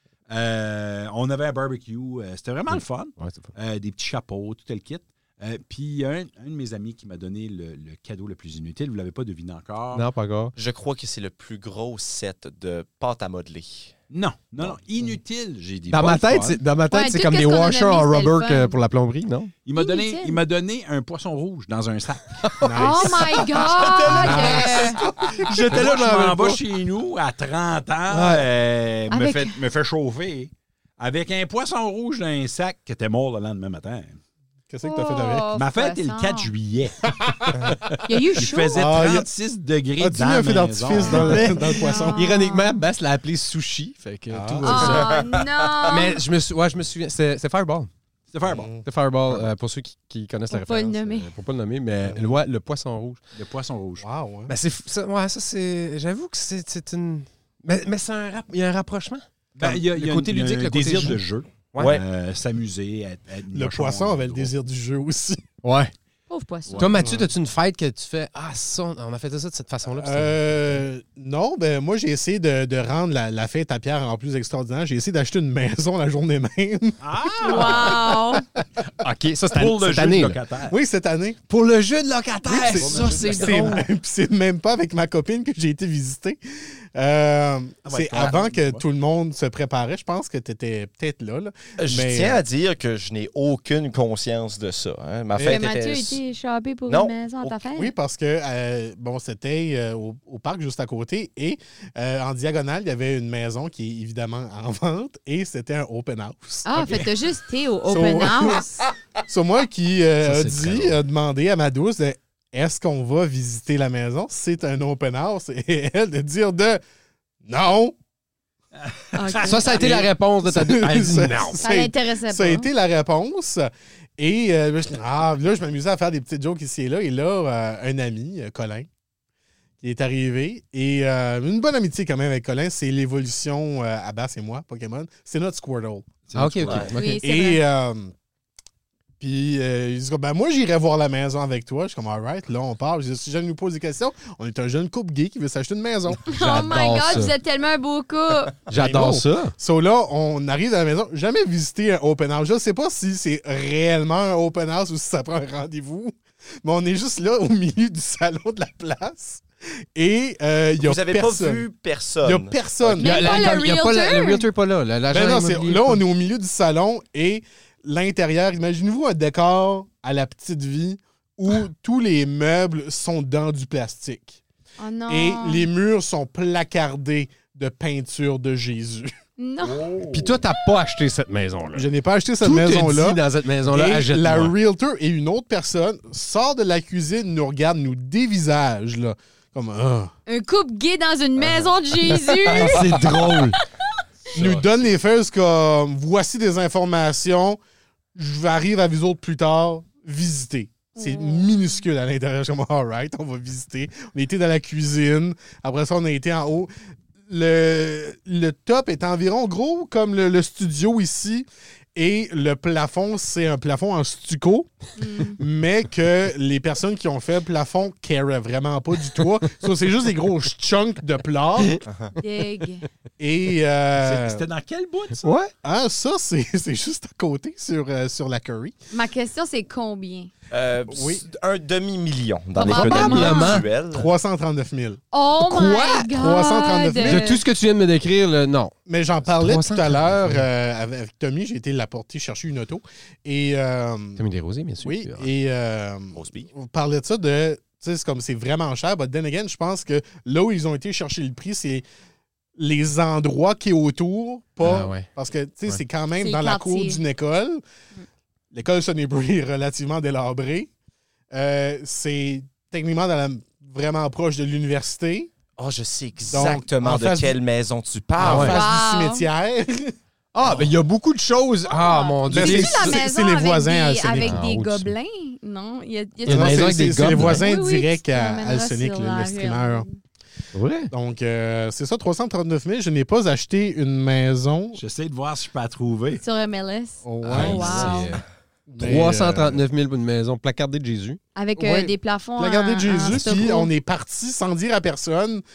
Euh, on avait un barbecue. euh, C'était vraiment le fun. Ouais, c'est pas- Euh, des petits chapeaux, tout est le kit. Euh, puis il y a un, un de mes amis qui m'a donné le, le cadeau le plus inutile. Vous ne l'avez pas deviné encore. Non, pas encore. Je crois que c'est le plus gros set de pâte à modeler. non, non, non, inutile, j'ai dit. Dans pas ma le tête, fun. c'est, dans ma Ouais, tête, c'est tout comme qu'est-ce les qu'on a washers nommé, en c'était le rubber que- fun. pour la plomberie, non? Il m'a donné, Inutile. il m'a donné un poisson rouge dans un sac. Oh my God! J'étais là, je m'en je m'en rappelle vais pas. chez nous à 30 ans, euh, me, Avec- fait, me fait chauffer avec un poisson rouge dans un sac qui était mort le lendemain matin. ben, Qu'est-ce que t'as fait avec? Oh, Ma fête est le 4 poisson. juillet. Il y a eu Il chaud. faisait Ah, il y a- 36 degrés As-tu dans mis la un feu maison. d'artifice dans, le- dans le poisson? Ah. Ironiquement, Bass l'a appelé sushi. Fait que tout va- Oh non! Mais je me, sou- ouais, je me souviens, c'est, c'est Fireball. C'est faire bon. C'est Fireball, euh, pour ceux qui, qui connaissent Faut la pas le référence. nommer. euh, Pour pas le nommer, mais le, ouais, le poisson rouge. Le poisson rouge. Wow, hein? Ben, c'est, fou- ça, ouais, ça, c'est, j'avoue que c'est, c'est une... Mais, mais c'est un rap- il y a un rapprochement. Ben, il y a, Le il y a côté un- il y a ludique, un le côté désir jeu. de jeu. Ouais. Euh, S'amuser. être- être Le cochon, poisson avait le gros. désir du jeu aussi. Ouais. Pauvre poisson. Toi, Mathieu, as-tu une fête que tu fais Ah, ça, on a fait ça de cette façon-là puis c'était- Euh, non, ben moi j'ai essayé de, de rendre la, la fête à Pierre en plus extraordinaire. J'ai essayé d'acheter une maison la journée même. Wow! OK, ça, c'est Pour le cette jeu année, Ah! de là. locataire. Oui, cette année. Pour le jeu de locataire, Oui, ça, c'est C'est drôle. même, c'est même pas avec ma copine que j'ai été visiter. Euh, c'est toi, avant que ouais. tout le monde se préparait. Je pense que tu étais peut-être là. là. Je Mais, tiens euh, à dire que je n'ai aucune conscience de ça. hein. Ma Mais fête Mathieu a était... été chopé pour Non. une maison à ta fête? Oui, parce que euh, bon, c'était euh, au, au parc juste à côté et euh, en diagonale, il y avait une maison qui est évidemment en vente et c'était un open house. Ah, fait, t'as juste été au open So- house. Sur moi qui euh, Ça, a c'est très dit, drôle. a demandé à ma douce de, est-ce qu'on va visiter la maison? C'est un open house. Et elle de dire de non. Ok. Ça, ça a été la réponse de ta Ça- Elle dit ça- non. ça- Ça l'intéressait pas. ça a été la réponse. Et euh, là, je, ah, là, je m'amusais à faire des petites jokes ici et là. Et là, euh, un ami, euh, Colin, qui est arrivé. Et euh, une bonne amitié quand même avec Colin, c'est l'évolution euh, à Bass et moi, Pokémon. C'est notre Squirtle. Ah, OK, OK. Ouais. ok. Oui, c'est vrai. Et euh, puis euh, il dit ben moi j'irai voir la maison avec toi. Je suis comme alright, là on parle. Je dis, si jamais il nous pose des questions, on est un jeune couple gay qui veut s'acheter une maison. Oh my J'adore God, ça. vous êtes tellement un beau couple. J'adore Mais ça. so là, on arrive à la maison, jamais visité un open house. Je sais pas si c'est réellement un open house ou si ça prend un rendez-vous, mais on est juste là au milieu du salon de la place. Et euh, il y a Vous avez personne. pas vu Il personne. y a personne. Mais pas le il y a pas la- realtor. le realtor est pas là. la- l'agent Ben non, c'est- immobilier là, est pas- on est au milieu du salon et l'intérieur. Imaginez-vous un décor à la petite vie où tous les meubles sont dans du plastique Oh non. et les murs sont placardés de peinture de Jésus. Non. Puis toi, t'as pas acheté cette maison-là. Je n'ai pas acheté cette Tout est maison-là. dit dans cette maison-là, Et la achète-moi. realtor et une autre personne sort de la cuisine, nous regarde, nous dévisage, là. Comme, ah. Un couple gay dans une maison de Jésus. Hey, C'est drôle. nous donne les faits comme voici des informations, je vais arriver à vous autres plus tard, visiter. C'est minuscule à l'intérieur. Je suis comme, all right, on va visiter. On était dans la cuisine. Après ça, on a été en haut. Le, le top est environ gros comme le, le studio ici. Et le plafond, c'est un plafond en stucco, mais que les personnes qui ont fait plafond care vraiment pas du toit. So, c'est juste des gros chunks de plâtre. Dig. Et, euh, C'est- C'était dans quel bout, ça? Ouais. ah, ça, c'est c'est juste à côté sur, euh, sur la curry. Ma question, c'est combien? Euh, Oui. c'est Un demi-million dans Ah, Probablement. l'économie actuelle. 339 000. Oh my God. 339 000. Euh. De tout ce que tu viens de me décrire, là, non. Mais j'en parlais tout à 339 000. l'heure euh, avec avec Tommy. J'ai été l'apporter chercher une auto. Et, euh, Tommy hein. Desrosiers, bien sûr. oui, et euh, Grosse bille. on parlait de ça de... tu sais, C'est comme c'est vraiment cher. But then again, je pense que là où ils ont été chercher le prix, c'est les endroits qui est autour, pas Ah ouais. Parce que, tu sais, Ouais. c'est quand C'est même Mm. le dans la cour quartier. d'une école. L'école Sunnybury est relativement délabrée. Euh, c'est techniquement dans la- vraiment proche de l'université, Oh, Ah, je sais exactement en de face quelle maison tu en parles. face du Wow. cimetière. Ah, ben il y a beaucoup de choses. Ah, mon Dieu. Mais C'est c'est- la c'est- maison c'est les avec voisins à des, Alcenic. avec Ah, des au-dessus. gobelins, non? Il y a, il y a- Une Non, maison c'est- avec des c'est- c'est les gobelins. voisins Oui, oui, directs qui se à promènent Alcenic, sur le, la le rue. streamer. Vrai? Donc, euh, c'est ça, 339 000. Je n'ai pas acheté une maison. J'essaie de voir si je peux la trouver. Sur MLS. Ouais. Oh, wow. C'est, euh, Mais, 339 000 pour une maison placardée de Jésus. Avec euh, Ouais. des plafonds. La gardée de en- en Jésus, puis stucco. on est parti sans dire à personne.